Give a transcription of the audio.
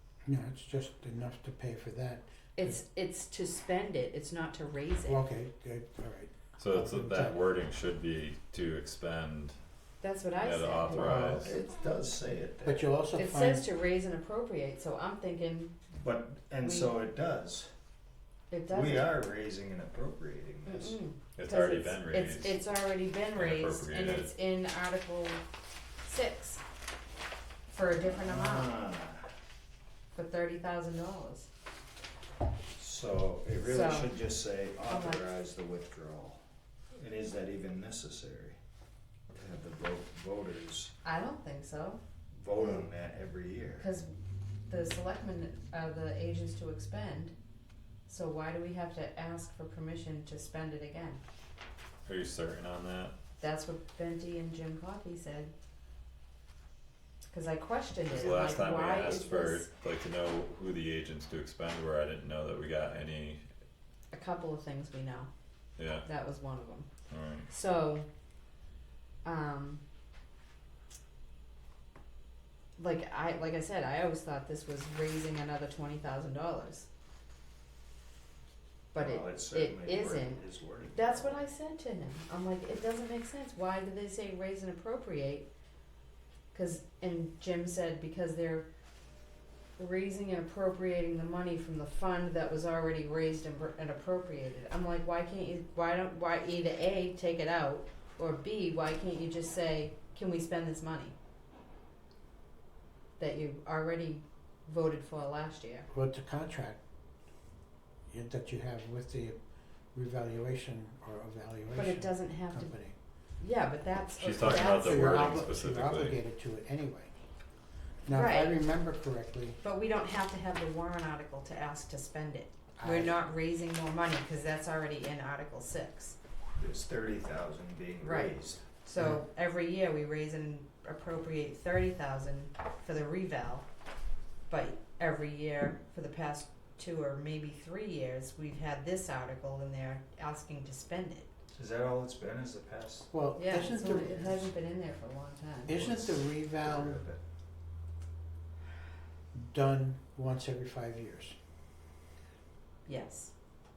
No, it's just enough to pay for that. It's it's to spend it, it's not to raise it. Okay, good, alright. So it's, that wording should be to expend That's what I and said. Well, authorize. it does say it there, But you'll also It find, says to raise and appropriate, so I'm thinking but, and so it does. it doesn't. We are raising and appropriating this. Mm-mm. It's 'Cause already it's- been raised. It's, it's already been and raised, and appropriated. it's in Article six for a different amount, Ah, for thirty thousand dollars. So it really So- should just say much? authorize the withdrawal. And is that even necessary? To have the vote, voters I don't think so, vote on that every year. cause the selectmen are the agents to expend, so why do we have to ask for permission to spend it again? Are you certain on that? That's what Benty and Jim Coffey said. Cause I questioned Because it, the last like, time we why is asked for, this, like, to know who the agents to expend were, I didn't know that we got any, a couple of things we know, yeah, that was one of them. alright. So, um, like I like I said, I always thought this was raising another twenty thousand dollars, but it Well, it's certainly it word- isn't. is worded. that's what I said to him. I'm like, it doesn't make sense. Why do they say raise and appropriate? Because and Jim said because they're raising and appropriating the money from the fund that was already raised and, appro- and appropriated. I'm like, why can't you? Why don't? Why either a take it out or b why can't you just say can we spend this money that you already voted for last year? well, it's a contract you- that you have with the revaluation or evaluation company. But it doesn't have to. Yeah, but that's She's talking about that's- the So you're wording obli- specifically. You're obligated to it anyway. Now, if I Right. remember correctly, But we don't have to have the warrant article to ask to spend it. I- We're not raising more money, cause that's already in Article six. There's thirty thousand being Right. raised. So every year we raise and appropriate thirty thousand for the reval. But every year for the past two or maybe three years, we've had this article in there asking to spend it. Is that all it's been, is the past? well, Yeah, isn't so it the, hasn't been in there for a long time. isn't the reval quarter of it? done once every five years? Yes,